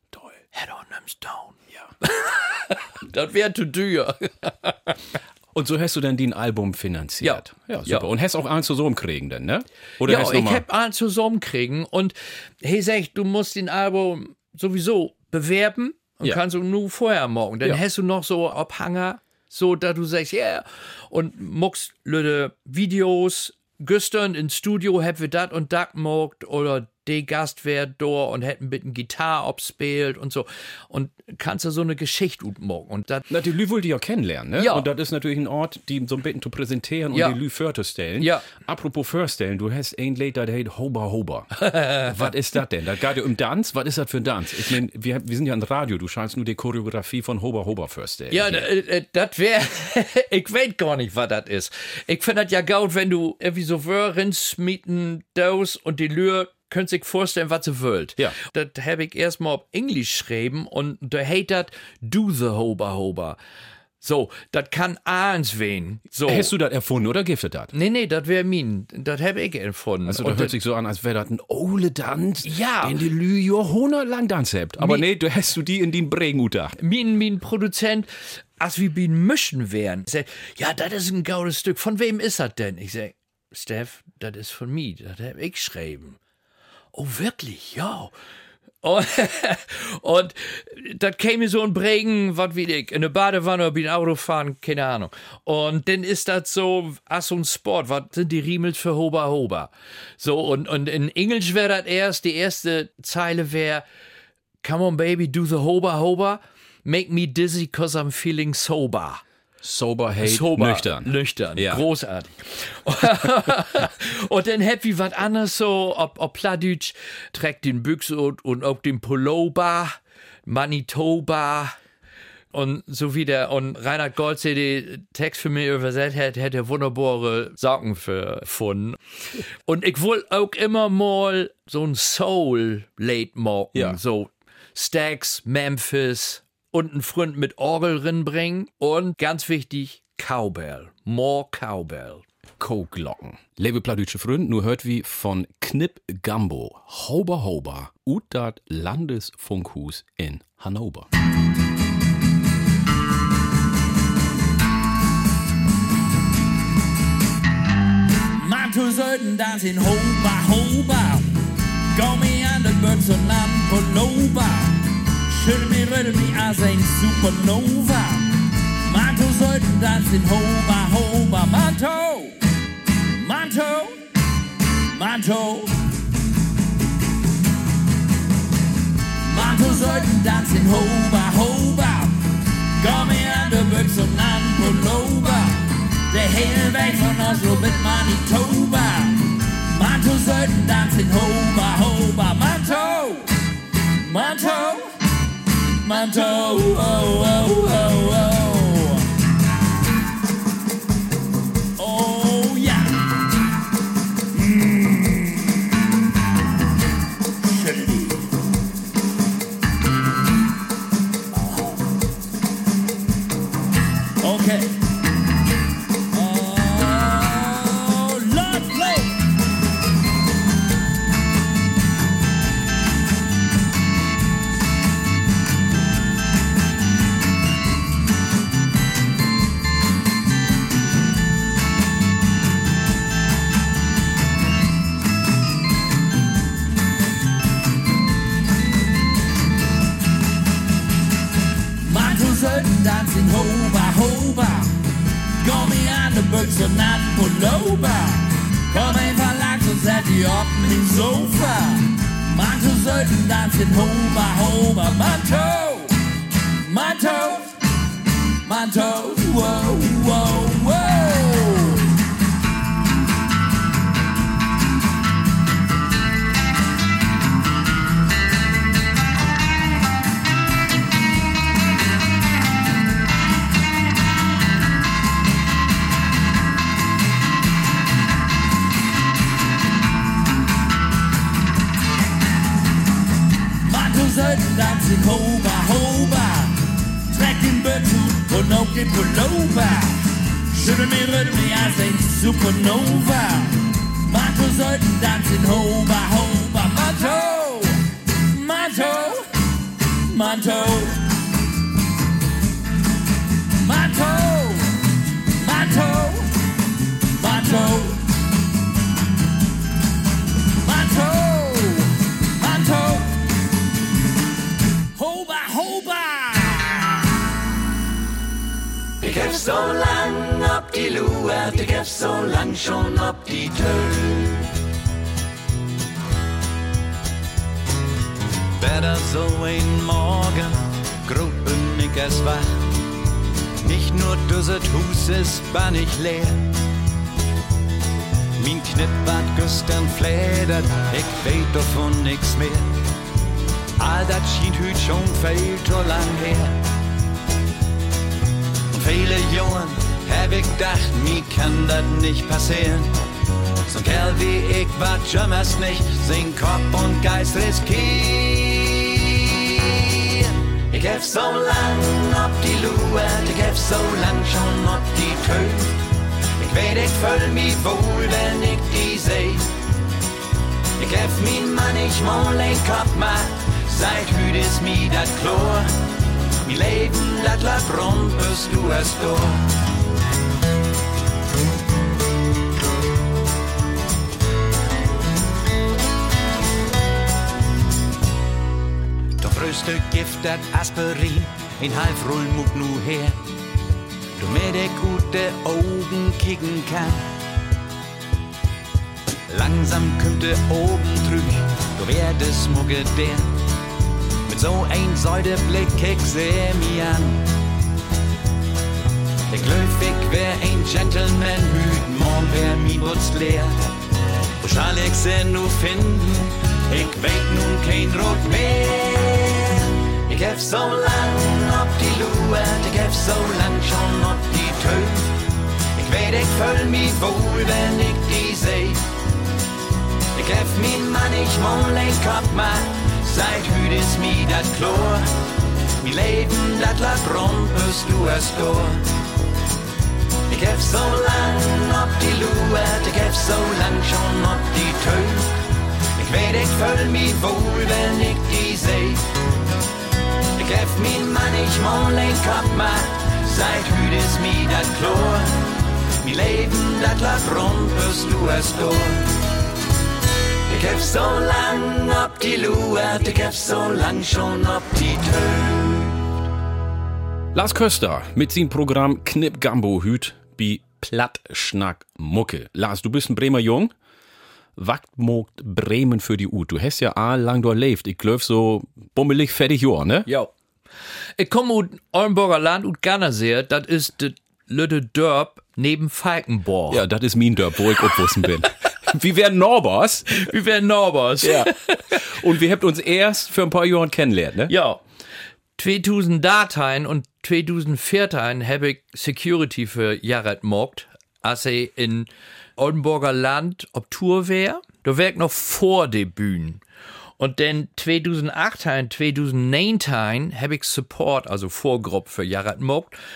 toll. Head on them stone. Ja. Das wäre zu teuer. Und so hast du dann den Album finanziert. Ja. Ja, super. Ja. Und hast auch einen zusammenkriegen dann, ne? Oder ja, ich hab einen zusammenkriegen und hey, sagt, du musst den Album sowieso bewerben und Ja. kannst du nur vorher morgen. Dann Ja. hast du noch so Abhanger, so dass du sagst, ja, yeah. und muckst Leute Videos, gestern ins Studio hab wir dat und dat gemacht oder der Gast wär da und hätten mit einem Gitarre abspielt und so. Und kannst du so eine Geschichte machen. Und dat, Na, die Lü wollte ja kennenlernen, ne? Ja. Und das ist natürlich ein Ort, die so ein bisschen zu präsentieren und Ja. die Lü vorzustellen. Ja. Apropos vorstellen, du hast ein das heißt Hoba Hoba. Was ist das denn? Das geht ja um Tanz. Was ist das für ein Tanz? Ich meine, wir, wir sind ja ein Radio, du scheinst nur die Choreografie von Hoba Hoba vorstellen. Ja, äh, das wäre, ich weiß gar nicht, was das ist. Ich finde das ja gut, wenn du irgendwie so Wörens mieten dos und die Lür könnt sich vorstellen, was sie wollt. Ja. Das habe ich erstmal auf Englisch geschrieben und da heißt das Do the Hoba Hoba. So, das kann eins wen. So. Hast du das erfunden oder giftet das? Nee, nee, das wäre mein. Das habe ich erfunden. Also, das hört sich so an, als wäre das ein ole Tanz, Ja. den die Lü jahrhundertlang tanzt habt. Aber nee, du hast du die in den Bregen gedacht. mein, mein Produzent, als wir bin mischen wären, sagt, ja, das ist ein gaudes Stück. Von wem ist das denn? Ich sag, Steff, das ist von mir. Das hab ich geschrieben. Oh, wirklich? Ja. Und, das käme so ein Bregen, was wie ich, in der Badewanne oder bin Auto fahren, keine Ahnung. Und dann ist das so, ach so ein Sport, was sind die Riemels für Hoba Hoba? So, und, und in Englisch wäre das erst, die erste Zeile wäre, Come on, baby, do the hoba hoba. Make me dizzy cause I'm feeling sober. Sober, hate, Sober. nüchtern. Nüchtern. Ja. Großartig. und dann happy was anderes so, ob, ob Pladütsch trägt den Büchse und, und ob den Pullover, Manitoba. Und so wie der, und Reinhard Goldsee den Text für mich übersetzt hat, hätte er wunderbare Socken für gefunden. Und ich will auch immer mal so ein Soul-Late machen. Ja. So Stax, Memphis und einen Freund mit Orgel rinbringen. Und ganz wichtig, Cowbell. More Cowbell. Co-Glocken. Liebe Pladütsche Freund, nur hört wie von Knipp Gambo, Hober Hober, ut dat Landesfunkhus in Hannover. Man to sollten dans in Hoba Hoba. Gå med andre bøds og land Nova. Schüttel mir, rüttel mir als ein Supernova. Man to sollten dans in Hoba Hoba. Manto, Manto, Manto. Man to sollten dans in Hoba Hoba. Med andre bøds og land på Nova. Der hele Weg von Oslo mit Manitoba. Manto sollten tanzen, Hoba, Hoba, Manto, Manto, Manto, oh, oh, oh, oh. oh. Auf dem Sofa. Manche sollten tanzen, Hoba, Hoba. Manto, Manto, Manto, wow, wow. Sollten tanzen, Hoba, Hoba. Treck den Bezug und auch den Pullover. Schüttel mir, rüttel mir als ein Supernova. Manche sollten tanzen, Hoba, Hoba. Manto, Manto, Manto. Manto, so lang ob die Luert, ich hab so lang schon ob die Tür. Wetter so ein Morgen, grob bin ich es wach. Nicht nur düset Hus ist ban ich leer. Mein Knipp ward gestern fledert, ich weet davon nix mehr. All das schien hüt schon viel zu lang her. Viele Jungen hab ich gedacht, mir kann das nicht passieren. So ein Kerl wie ich war jemals nicht, sein Kopf und Geist riskiert. Ich hab so lang ob die Luert, ich hab so lang schon ob die Tür. Ich weet, ich fühl mich wohl, wenn ich die seh. Ich hab min Mann, ich mal ein Kopf macht, seit hüt ist mi dat Chlor. Leben, dat lat rund, bist du es durch. Doch größte Gift, dat Aspirin, in halb rollen muck nu her. Du mir de gute Augen kicken kann. Langsam de oben drüben, du werdest mugge der. So ein Säudeblick ich seh mi an. Ich glaub, ich wär ein Gentleman, hüt morgen wär mi Butz leer. Wo schall ich sie nu finden? Ich weet nun kein Rot mehr. Ich hab so lang ob die Luert, ich hab so lang schon ob die Tür. Ich weet, ich fühl mich wohl, wenn ich die seh. Ich hab min Mann, ich ein Kopf macht, seit hüt ist mi dat Chlor. Mi Leben, dat lat bist du es durch. Ich hab so lang ob die Luert, ich hab so lang schon ob die Tür. Ich weet, ich fühl mich wohl, wenn ich die seh. Ich hab min Mann, ich ein Kopf macht, seit hüt ist mi dat Chlor. Mi Leben, dat lat bist du es durch. Ich hab so lang ob die Luert, ich hab so lang schon ob die Tür. Lars Köster mit seinem Programm Knipp Gambo Hüt wie Plattschnack Mucke. Lars, du bist ein Bremer Jung. Wagt mogt Bremen für die Ut. Du hast ja all lang dort lebt. Ich glaub so bummelig fertig Jahr, ne? Ja. Ich komme aus Oldenburger Land und Gannersee, das ist das Lütte Dörp neben Falkenborg. Ja, das ist mein Dörp, wo ich aufwussen bin. Wie wären Norbers? Wir werden Norbers. Ja. Und wir habt uns erst für ein paar Jahre kennengelernt, ne? Ja. 2000 Dateien und 2014 habe ich Security für Jared mogt, als ich in Oldenburger Land ob Tour wär. Da wär ich noch vor de Bühnen. Und dann 2018, 2019 habe ich Support, also Vorgruppe für Jared mogt.